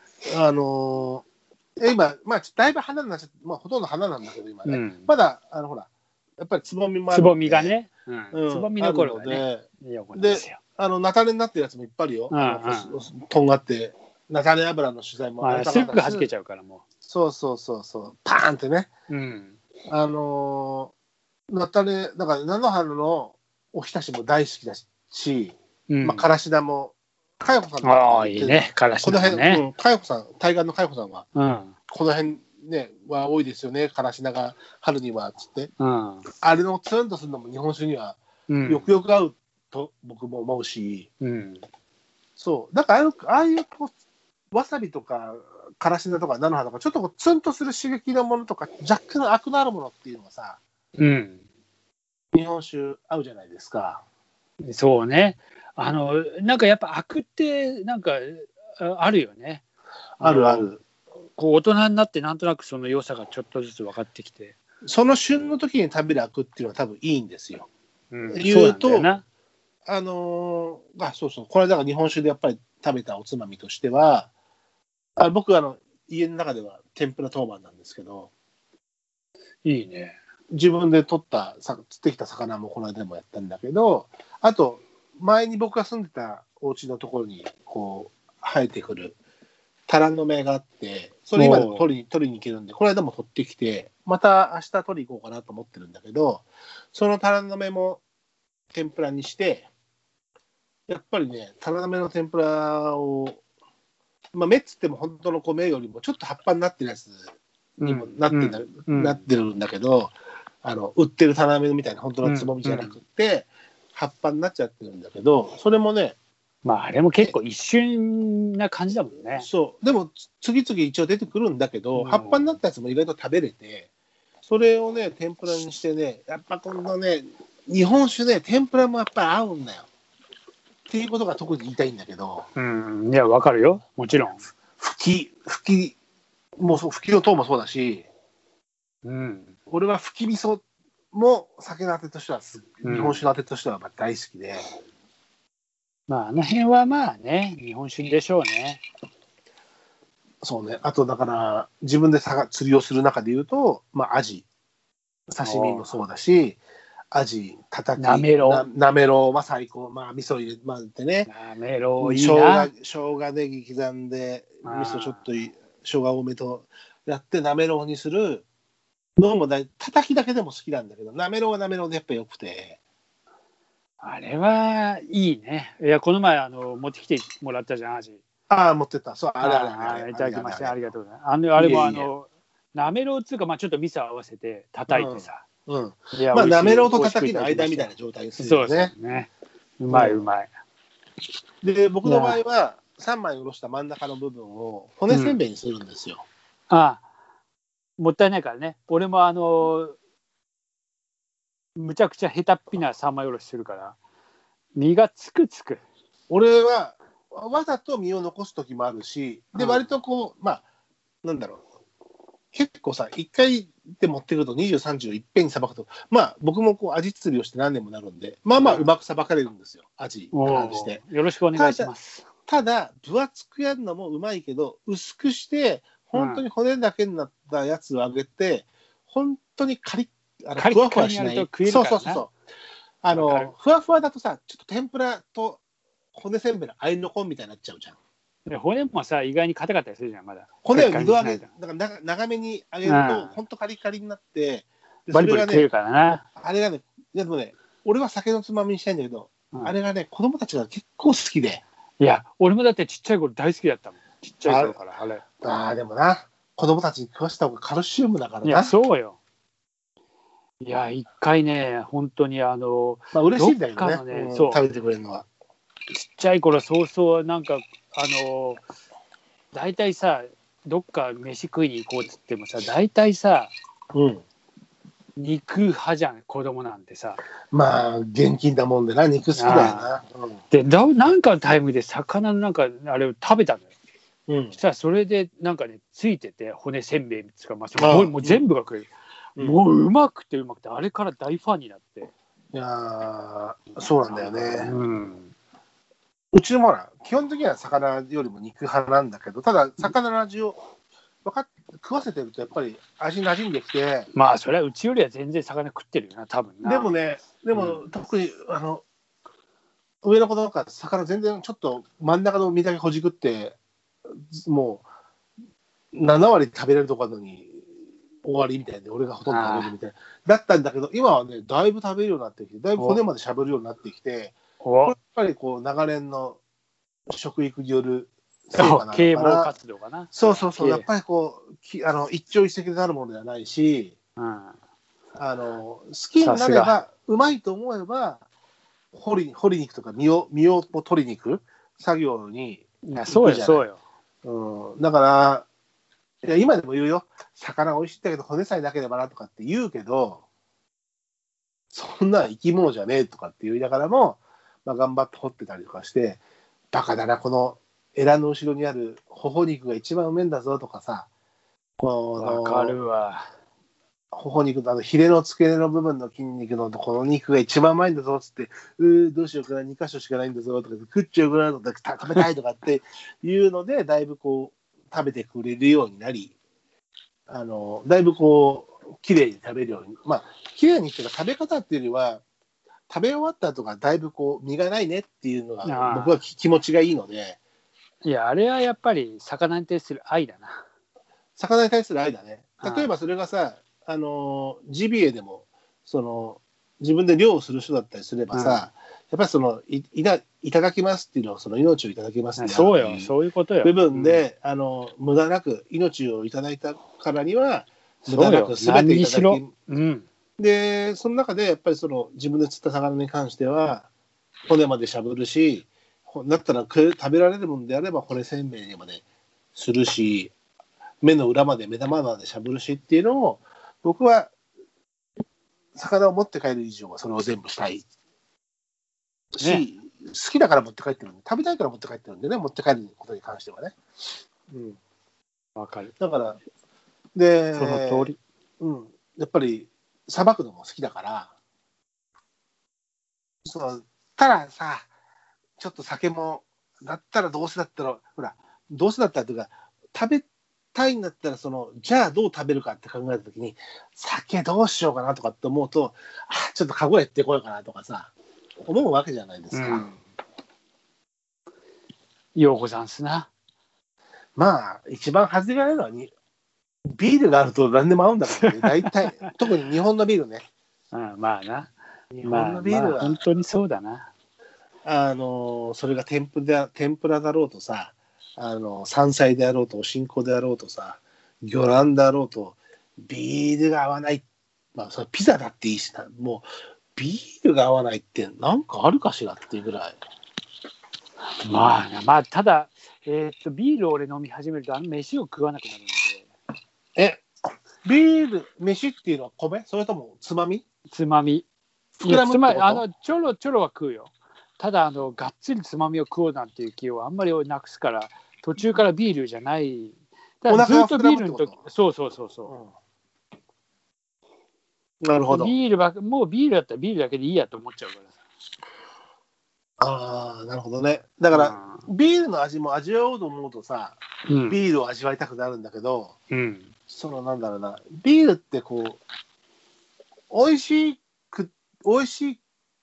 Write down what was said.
あのーえ今、まあ、ちょだいぶ花になっちゃって、まあ、ほとんど花なんだけど、今ね。うんまだ、あの、ほら、やっぱりつぼみもあるつぼみが、ね。うんうんつぼみの頃があね。るのでいいよ、これですよ。あの、菜種になってるやつもいっぱいあるよ。うんうんとんがって、菜種油の取材もまあ、すぐ弾けちゃう。ゃうからもそうそうそうそう。パーンってね。う。うん。あのー、菜種、だから菜の花のおひたしも大好きだし、うんまあ、からしだも、かよこさんああ、いいね。。からしこのだ辺、ね。うん、かよこさん、対岸のかよこさんは、うん。この辺ね、は多いですよね、からしなが春には、つって。うん。あれのツンとするのも日本酒には、うんよくよく合うと僕も思うし、うん。そう、だからああいう、ああいうこう、わさびとか、からし菜とか、菜の花とか、ちょっとこうツンとする刺激のものとか、若干アクのあるものっていうのがさ、うん。日本酒合うじゃないですか。そうね。あの、なんかやっぱアクって、なんか、ああるよね。あるある。の。こう、大人になって、なんとなくその良さがちょっとずつ分かってきて。その旬の時に食べるアクっていうのは多分いいんですよ。うん言うとそうなんだよなあのーあ、そうそう、これだから日本酒でやっぱり食べたおつまみとしては、あ僕あの、家の中では天ぷら当番なんですけど、いいね。自分で取った、さ釣ってきた魚もこの間もやったんだけど、あと、前に僕が住んでたお家のところに、こう、生えてくる、タラの芽があって、それ今でも取りに取りに行けるんで、この間も取ってきて、また明日取り行こうかなと思ってるんだけど、そのタラの芽も天ぷらにして、やっぱりね、タラの芽の天ぷらを、まあ、芽っつっても本当のこう芽よりもちょっと葉っぱになってるやつにもなってんだ、うんなってるんだけど、あの売ってる棚目みたいな本当のつぼみじゃなくて、葉っぱになっちゃってるんだけどそれもねまあ、あれも結構一瞬な感じだもんね。そうでもつ次々一応出てくるんだけど、うん葉っぱになったやつも意外と食べれてそれをね天ぷらにしてねやっぱこのね日本酒ね天ぷらもやっぱ合うんだよっていうことが特に言いたいんだけどうん。いや、わかるよ。もちろん。吹き吹きもうそう吹きの塔もそうだしうん。俺は吹き味噌も酒のあてとしてはすうん日本酒のあてとしてはまあ大好きで、まあ、あの辺はまあね、日本酒でしょうね。そうねあとだから自分でさが釣りをする中で言うとまあアジ刺身もそうだしアジたたきなめろうななめろうまあ最高まあ味噌入れまあってねなめろういい生な姜。生姜ネギ刻んであ味ー噌ちょっとい生姜多めとやってなめろうにするのもだいたたきだけでも好きなんだけどなめろうはなめろうでやっぱよくてあれはいいね。いや、この前、あの、持ってきてもらったじゃん、アジ。ああ持ってったそうああれあれああれいただきました。ありがとううございます。あの、あれも、いえあいえの、なめろうっつうか、まあ、ちょっと味噌合わせて、叩いてさ。うんいやまあ美味しないめろうとたたきの間みた美味しくいだな状態にきすまるしたそようですね。うまい、うんうまい。で僕の場合は3枚おろした真ん中の部分を骨せんべいにするんですよ。ああもったいないからね。俺も、あの、むちゃくちゃ下手っぴな三枚おろしするから、身がつくつく。俺はわざと身を残す時もあるしでうん割とこうまあなんだろう結構さ1回で持ってくると2030いっぺんにさばくとまあ僕もこう味釣りをして何年もなるんでまあまあうんうまくさばかれるんですよ味感じて。よろしくお願いします。ただ分厚くやるのもうまいけど薄くして本当に骨だけになったやつをあげて、本当にカリッあのカリふわッふカリわにしやなるいと食えるかそうらなそうそうそうあわかるのふわふわだとさちょっと天ぷらと骨せんべいの合いの子みたいになっちゃうじゃんで骨もさ、意外に硬かったりするじゃん、まだ。骨を二度揚げカリカだかリにしないら長長めに揚げるうんと本当カリカリになってでそバリれバがリ食えねるからな。あれがねいやでもね俺は酒のつまみにしたいんだけど、うんあれがね子供たちが結構好きでいや、俺もだってちっちゃい頃大好きだったもん。ちっちゃい頃から、あれ。ああでもな子供たちに食わした方がカルシウムだからいなや、そうよ。いや、一回ね、本当にあの、まあ嬉しいんだけどどねっかのねうんそう食べてくれるのは。ちっちゃい頃早々、なんか、あの、大体さ、どっか飯食いに行こうっつってもさ、大体さ、うん、肉派じゃん、子供なんてさ。まあ現金だもんでな肉好きだよな。で、だなんかのタイムで魚のなんか、あれを食べたのよ。うんうんそしたらそれでなんかねついてて骨せんべいつかまあそああのもう全部が食える、うんもううまくてうまくてあれから大ファンになっていやーそうなんだよね。うんうちもほら、基本的には魚よりも肉派なんだけど、ただ、魚の味を分かっ食わせてると、やっぱり味馴染んできて、まあそれはうちよりは全然魚食ってるよな多分なでもね、でも、特に、あの、上の子とか魚全然ちょっと真ん中の身だけほじくって、もう、7割食べれるとこなのに、終わりみたいで、俺がほとんど食べるみたいな。だったんだけど、今はね、だいぶ食べるようになってきて、だいぶ骨までしゃべるようになってきて、これおやっぱりこう長年の食育による成そ果なうの啓蒙かな。活動かなそうそうそう、ええやっぱりこうきあの一朝一夕でなるものではないし、うんあの好きにさなすればが、うまいと思えば、掘り掘りに行くとか、身を身を取りに行く作業に、いやそうよいいじゃないそうようん、だからいや、今でも言うよ、魚美味しいんだけど、骨さえなければなとかって言うけど、そんなん生き物じゃねえとかって言いながらも、まあ、頑張って掘ってたりとかして、バカだな、このエラの後ろにある頬肉が一番うめえんだぞとかさ、こわかのるわ頬肉のあのヒレの付け根の部分の筋肉のこの肉が一番うまいんだぞっつって、うー、どうしようかな、2箇所しかないんだぞとか、食っちゃうぐらいのとか、た食べたいとかっていうので、だいぶこう、食べてくれるようになり、あの、だいぶこう、綺麗に食べるように、まあ、綺麗にっていうか、食べ方っていうよりは、食べ終わった後がだいぶこう、身がないねっていうのあがー、僕はき気持ちがいいので、いやあれはやっぱり魚に対する愛だな魚に対する愛だね。はい例えばそれがさ、あのージビエでもその自分で漁をする人だったりすればさ、うんやっぱりそのいいないただきますっていうのはその命をいただきますっていそうようそういうことよ部分で、あの無駄なく命をいただいたからにはうん無そ駄うなよく全て何いにたしだろきうんでその中でやっぱりその自分で釣った魚に関しては骨までしゃぶるしほだったら食え食べられるものであれば骨せんべいにまでするし目の裏まで目玉までしゃぶるしっていうのを僕は魚を持って帰る以上はそれを全部したいし、ね好きだから持って帰ってるんで食べたいから持って帰ってるんでね持って帰ることに関してはね、うん、わかるだからでその通りうん、やっぱりさばくのも好きだからそうたださちょっと酒もだったらどうせだったらほらどうせだったらというか食べたいんだったらそのじゃあどう食べるかって考えた時に酒どうしようかなとかって思うとあちょっとかごへ行ってこようかなとかさ思うわけじゃないですか、うんようござんすなまあ一番外れられるのはにビールがあると何でも合うんだからね大体 特に日本のビールねうんまあな日本まのあビールは、まあ本当にそうだなあのそれが天ぷら天ぷらだろうとさあの山菜であろうとお新香であろうとさ魚卵であろうとビールが合わない、まあ、それピザだっていいしなもうビールが合わないってなんかあるかしらっていうぐらいまあなまあただえーっとビールを俺飲み始めるとあの飯を食わなくなるのでえビール飯っていうのは米それともつまみつまみい膨らやむっつてまこりとあのちょろちょろは食うよただあのがっつりつまみを食おうなんていう気をあんまりなくすから途中からビールじゃないただお腹ずがっとビールの膨らむって時ことそうそうそうそうんなるほうどビールばっかもうビールだったらビールだけでいいやと思っちゃうからさああなるほどねだから、ビールの味も味わおうと思うとさうんビールを味わいたくなるんだけど、うんそのなんだろうなビールってこう美味しく美味しい